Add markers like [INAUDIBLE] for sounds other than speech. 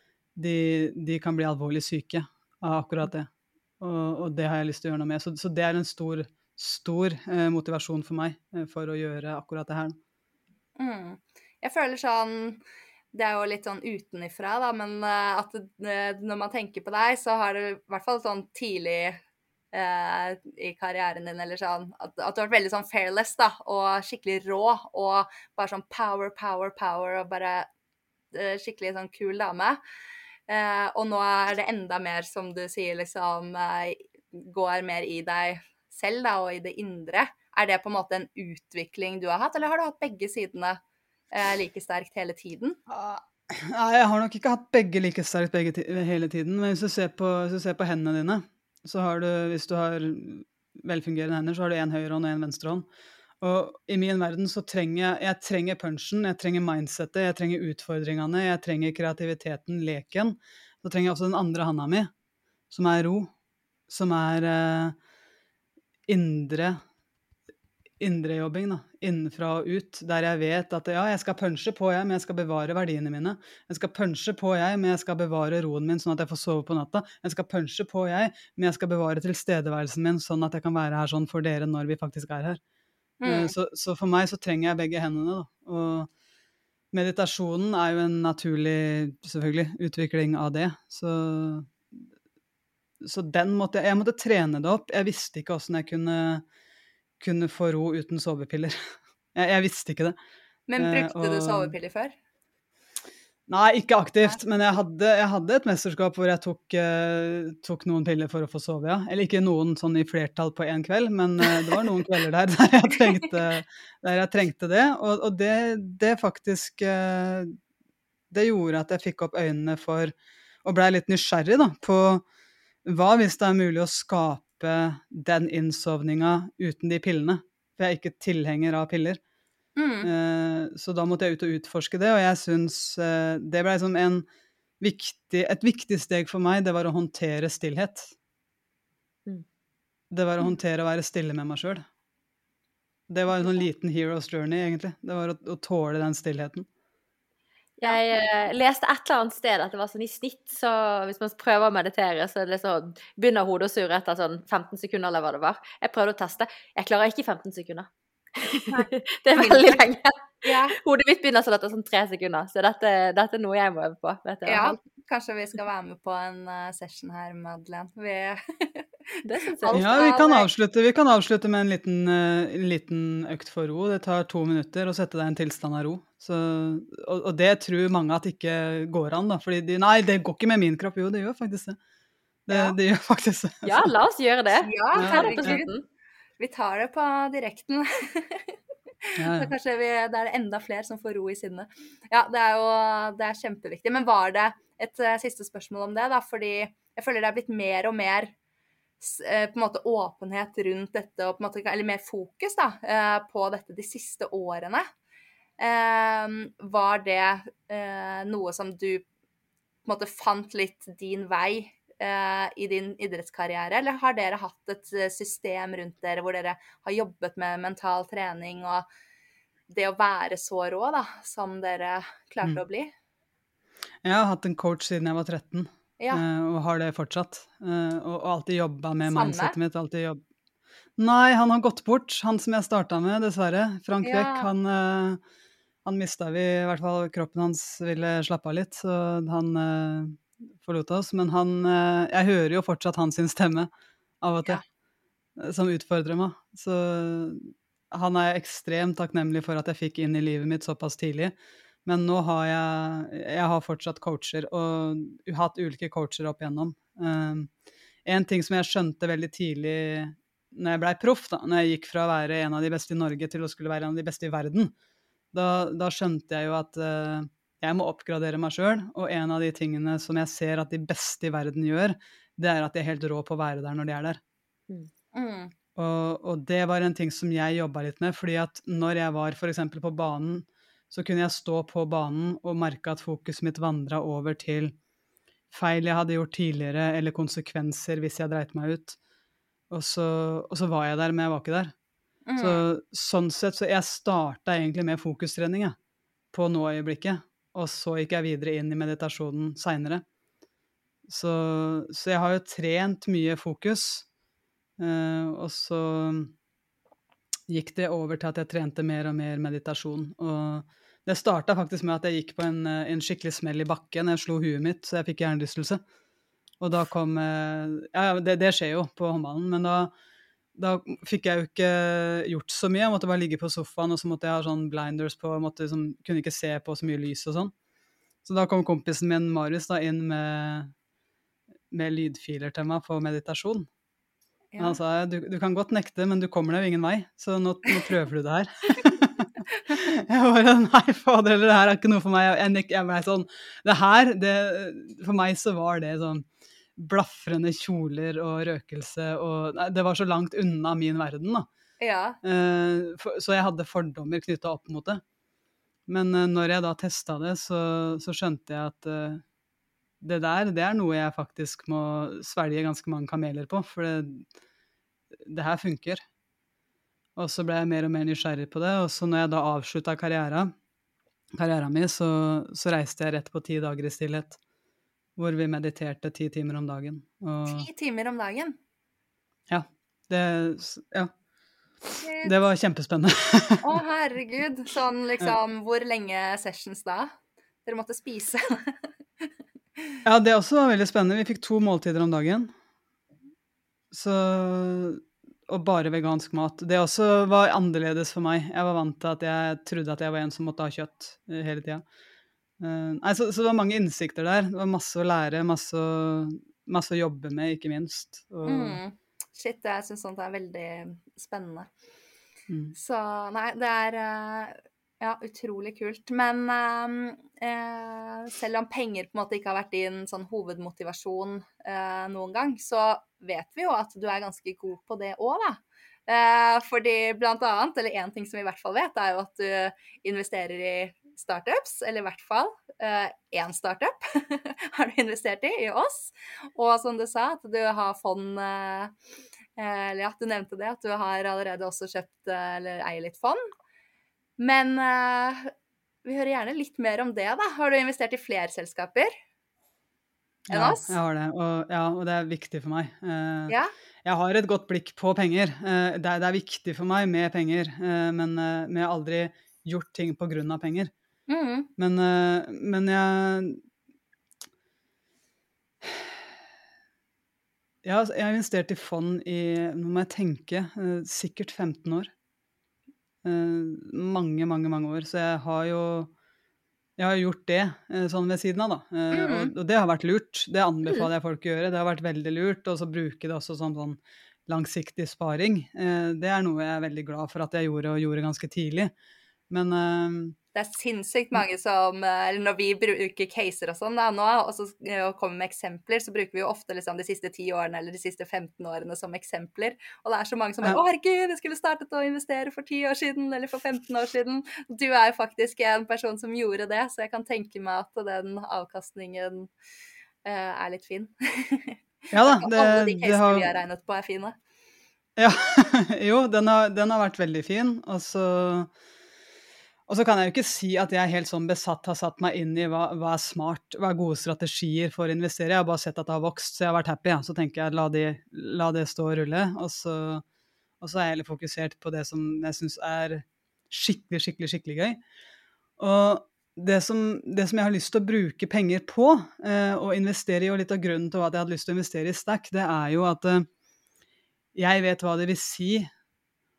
de, de kan bli alvorlig syke av akkurat det. Og, og, det har jeg lyst til å gjøre noe med. Så, så det er en stor, stor eh, motivasjon for meg eh, for å gjøre akkurat det her. Mm. Jeg føler sånn Det er jo litt sånn utenifra, da, men uh, at det, når man tenker på deg, så har du i hvert fall sånn tidlig uh, i karrieren din, eller sånn at, at, du har vært veldig sånn fairless, da, og skikkelig rå, og bare sånn power, power, power, og bare skikkelig sånn kul dame. og nå er det enda mer, som du sier, liksom går mer i deg selv, da, og i det indre. Er det på en måte en utvikling du har hatt, eller har du hatt begge sidene like sterkt hele tiden? Nei, jeg har nok ikke hatt begge like sterkt begge hele tiden. Men hvis du ser på, hvis du ser på hendene dine, så har du, hvis du har velfungerende hender, så har du én høyrehånd og én venstrehånd. Og i min verden så trenger jeg, jeg trenger punchen, jeg trenger mindsettet, jeg trenger utfordringene, jeg trenger kreativiteten, leken. Så trenger jeg også den andre handa mi, som er ro, som er eh, indre indrejobbing, da. Innenfra og ut. Der jeg vet at ja, jeg skal punche på, jeg, men jeg skal bevare verdiene mine. Jeg skal punche på, jeg, men jeg skal bevare roen min, sånn at jeg får sove på natta. Jeg skal punche på, jeg, men jeg skal bevare tilstedeværelsen min, sånn at jeg kan være her sånn for dere når vi faktisk er her. Eh, mm. Så, så, for meg så trenger jeg begge hendene, da. Og meditasjonen er jo en naturlig, selvfølgelig, utvikling av det. Så så den måtte jeg, jeg måtte trene det opp. Jeg visste ikke åssen jeg kunne kunne få ro uten sovepiller. [LAUGHS] Jeg, jeg visste ikke det. Men eh, brukte eh, og... du sovepiller før? Nei, ikke aktivt, men jeg hadde, jeg hadde et mesterskap hvor jeg tok, eh, tok, noen piller for å få sove, ja. Eller ikke noen sånn i flertall på én kveld, men eh, det var noen kvelder der [LAUGHS] der jeg trengte, der jeg trengte det. Og, og det, det, faktisk uh, Det gjorde at jeg fikk opp øynene for Og blei litt nysgjerrig da, på hva hvis det er mulig å skape slippe den innsovninga uten de pillene. For jeg er ikke tilhenger av piller. Mm. Uh, så da måtte jeg ut og utforske det, og jeg syns uh, det ble som en viktig, et viktig steg for meg, det var å håndtere stillhet. Mm. Det var å mm. håndtere å være stille med meg sjøl. Det var en sånn liten hero's journey, egentlig. Det var å, å tåle den stillheten. Jeg uh, leste et eller annet sted at det var sånn i snitt, så hvis man prøver å meditere, så så, begynner hodet å surre etter sånn 15 sekunder, eller hva det var. Jeg prøvde å teste. Jeg klarer ikke 15 sekunder. [LAUGHS] det er veldig lenge. Yeah. Hodet mitt begynner sånn etter sånn tre sekunder, så dette, dette, er noe jeg må øve på. ja, kanskje vi skal være med på en uh, session her, Madeleine. Vi. [LAUGHS] Ja, vi kan, avslutte, vi kan avslutte med en liten, eh, en liten økt for ro. Det tar to minutter å sette deg i en tilstand av ro. Så, og, og det tror mange at ikke går an, da. Fordi de, nei, det går ikke med min kropp. Jo, det gjør faktisk det. Det, Ja. det gjør faktisk det. Ja, la oss gjøre det. Ja, herregud. Vi tar det på direkten. [LAUGHS] Ja, Så kanskje vi, det er enda flere som får ro i sinnet. Ja, det er jo det er kjempeviktig. Men var det et eh, siste spørsmål om det, da? Fordi jeg føler det er blitt mer og mer eh, på en måte åpenhet rundt dette, og på en måte, eller mer fokus da, eh, på dette de siste årene. Var det noe som du på en måte fant litt din vei eh, i din idrettskarriere, eller har dere hatt et eh, system rundt dere hvor dere har jobbet med mental trening og det å være så rå da, som dere klarte Mm. å bli? Jeg har hatt en coach siden jeg var 13, Ja. eh, og har det fortsatt. Eh, og, og alltid jobba med Samme? mindsetet mitt. alltid jobb... Nei, han har gått bort, han som jeg starta med, dessverre. Frank Ja. Beck. Han, han mista vi, i hvert fall kroppen hans ville slappe av litt, så han forlot oss. Men han eh, Jeg hører jo fortsatt hans stemme av og til, ja. som utfordrer meg. Så han er ekstremt takknemlig for at jeg fikk inn i livet mitt såpass tidlig. Men nå har jeg Jeg har fortsatt coacher, og hatt ulike coacher opp igjennom. Um, en ting som jeg skjønte veldig tidlig når jeg blei proff, da når jeg gikk fra å være en av de beste i Norge til å skulle være en av de beste i verden, da, da skjønte jeg jo at eh, jeg må oppgradere meg sjøl. Og en av de tingene som jeg ser at de beste i verden gjør, det er at de er helt rå på å være der når de er der. Mm. Og, og det var en ting som jeg jobba litt med, fordi at når jeg var f.eks. på banen, så kunne jeg stå på banen og merke at fokuset mitt vandra over til feil jeg hadde gjort tidligere, eller konsekvenser hvis jeg dreit meg ut. Og så, og så var jeg der, men jeg var ikke der. Mm. Så sånn sett, så jeg starta egentlig med fokustrening, jeg, på nå-øyeblikket. Og så gikk jeg videre inn i meditasjonen seinere. Så, så jeg har jo trent mye fokus. Eh, og så gikk det over til at jeg trente mer og mer meditasjon. Og det starta faktisk med at jeg gikk på en, eh, en skikkelig smell i bakken. Jeg slo huet mitt, så jeg fikk hjernerystelse. Og da kom eh, Ja, det, det skjer jo på håndballen, men da, da fikk jeg jo ikke gjort så mye. Jeg måtte bare ligge på sofaen, og så måtte jeg ha sånn blinders på. Måtte, liksom, kunne ikke se på så mye lys og sånn. Så da kom kompisen min Marius da inn med, med lydfiler til meg på meditasjon. Ja. Han sa du, du kan godt nekte, men du kommer deg jo ingen vei, så nå, nå prøver du det her. [LAUGHS] jeg bare nei, fader det her er ikke noe for meg. Jeg, jeg, jeg ble sånn Det her, det, for meg så var det sånn blafrende kjoler og røkelse og nei, Det var så langt unna min verden, da. ja. Uh, for, så jeg hadde fordommer knytta opp mot det. Men uh, når jeg da testa det, så, så skjønte jeg at uh, det der, det er noe jeg faktisk må svelge ganske mange kameler på, for det, det her funker. Og så ble jeg mer og mer nysgjerrig på det, og så når jeg da avslutta karrieren, karrieren min, så, så reiste jeg rett på ti dager i stillhet. Hvor vi mediterte ti timer om dagen. Og Ti timer om dagen. ja, det, ja, det var kjempespennende. [LAUGHS] Å, herregud. Sånn liksom Hvor lenge sessions da? Dere måtte spise? Ja, det også var veldig spennende. Vi fikk to måltider om dagen. Så Og bare vegansk mat. Det også var annerledes for meg. Jeg var vant til at jeg trodde at jeg var en som måtte ha kjøtt eh, hele tida. Nei, så, så det var mange innsikter der. Det var masse å lære, masse å, masse å jobbe med, ikke minst. Og, Mm. Shit, jeg syns sånt er veldig spennende. mm. Så nei, det er eh, ja, utrolig kult. Men eh, eh, selv om penger på en måte ikke har vært din sånn hovedmotivasjon eh, noen gang, så vet vi jo at du er ganske god på det òg, da. Eh, fordi blant annet, eller én ting som vi i hvert fall vet, er jo at du investerer i startups, eller i hvert fall én startup [LAUGHS] har du investert i, i oss. Og som du sa, at du har fond eh, Eller at du nevnte det, at du har allerede også kjøpt eh, eller eier litt fond. Men eh, vi hører gjerne litt mer om det, da. Har du investert i flere selskaper enn Ja, oss? jeg har det. Og, ja, og det er viktig for meg. Eh, Ja? Jeg har et godt blikk på penger. Eh, Det er, det er viktig for meg med penger, eh, men, eh, har aldri gjort ting av penger. Mhm. Men, eh, men jeg Ja, jeg har investert i fond i Nå må jeg tenke. eh, sikkert 15 år. Eh, mange, mange, mange år. Så jeg har jo jeg har gjort det sånn ved siden av, da. Mhm. og, det har vært lurt. Det anbefaler jeg folk å gjøre. Det har vært veldig lurt. Og så bruke det også som sånn langsiktig sparing. Det er noe jeg er veldig glad for at jeg gjorde, og gjorde ganske tidlig. Men Det er sinnssykt mange som eh, Eller når vi bruker caser og sånn da, nå, og så eh, og kommer med eksempler, så bruker vi jo ofte liksom de siste 10 årene eller de siste 15 årene som eksempler. Og det er så mange som bare. 'Å, herregud, jeg skulle startet å investere for 10 år siden', eller for 15 år siden. Du er jo faktisk en person som gjorde det, så jeg kan tenke meg at den avkastningen uh, er litt fin. [LAUGHS] ja da. Det, alle de casene har vi har regnet på, er fine. Ja, [LAUGHS] jo, den har, den har vært veldig fin. Og så, og så kan jeg jo ikke si at jeg helt sånn besatt har satt meg inn i hva, hva er smart, hva er gode strategier for å investere. Jeg har bare sett at det har vokst, så jeg har vært happy. Ja. Så tenker jeg la, de, la det stå og rulle. Og så, og så er jeg heller fokusert på det som jeg syns er skikkelig, skikkelig, skikkelig gøy. Og det som, det som jeg har lyst til å bruke penger på, eh, og investere i, og litt av grunnen til at jeg hadde lyst til å investere i Stack, det er jo at eh, jeg vet hva det vil si